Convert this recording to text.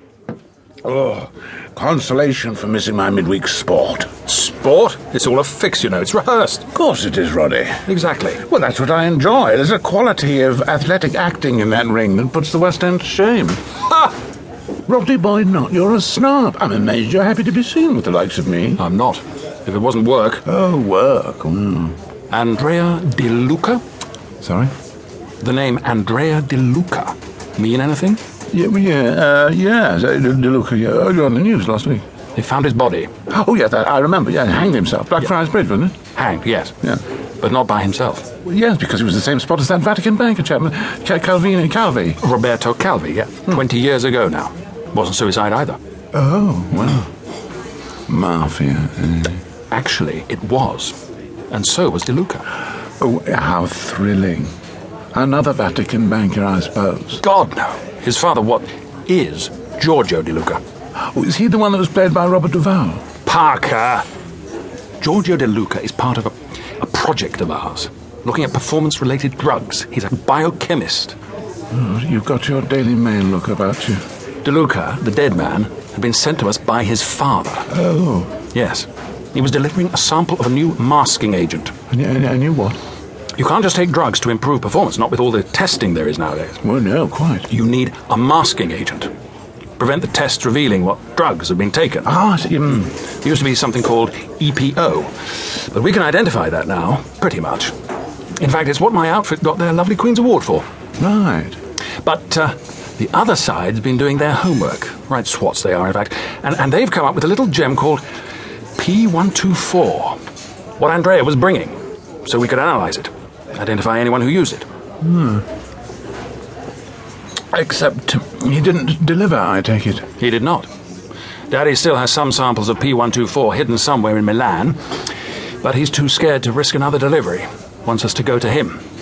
Oh, consolation for missing my midweek sport. Sport? It's all a fix, you know. It's rehearsed. Of course it is, Roddy. Exactly. Well, that's what I enjoy. There's a quality of athletic acting in that ring that puts the West End to shame. Ha! Roddy Boyd, not you're a snob. I'm amazed you're happy to be seen with the likes of me. I'm not. If it wasn't work. Oh, work. Mm. Andrea De Luca? Sorry? The name Andrea De Luca mean anything? Yeah, well, yeah, uh, yeah. so, uh, Deluca, yeah. Oh, you're on the news last week. They found his body. Oh, yeah, that, I remember. Yeah, hanged himself. Blackfriars Bridge, wasn't it? Hanged, yes. Yeah. But not by himself. Well, yes, because it was the same spot as that Vatican banker chap, Cal- Calvini, Calvi. Roberto Calvi, yeah. 20 years ago now. Wasn't suicide either. Oh, well. Mafia. eh. Actually, it was. And so was De Luca. Oh, how thrilling. Another Vatican banker, I suppose. God, no. His father, what is Giorgio De Luca? Oh, is he the one that was played by Robert Duvall? Parker! Giorgio De Luca is part of a, a project of ours, looking at performance related drugs. He's a biochemist. Oh, you've got your Daily Mail look about you. De Luca, the dead man, had been sent to us by his father. Oh, Yes. He was delivering a sample of a new masking agent. and, and, and you what? You can't just take drugs to improve performance, not with all the testing there is nowadays. Well, no, quite. You need a masking agent. Prevent the test revealing what drugs have been taken. Ah, I see. Mm. There used to be something called EPO, but we can identify that now, pretty much. In fact, it's what my outfit got their lovely Queen's Award for. Right. But uh, the other side's been doing their homework. Right swats they are, in fact. And, and they've come up with a little gem called P124. What Andrea was bringing, so we could analyze it, identify anyone who used it. Except he didn't deliver, I take it. He did not. Daddy still has some samples of P124 hidden somewhere in Milan, but he's too scared to risk another delivery. Wants us to go to him.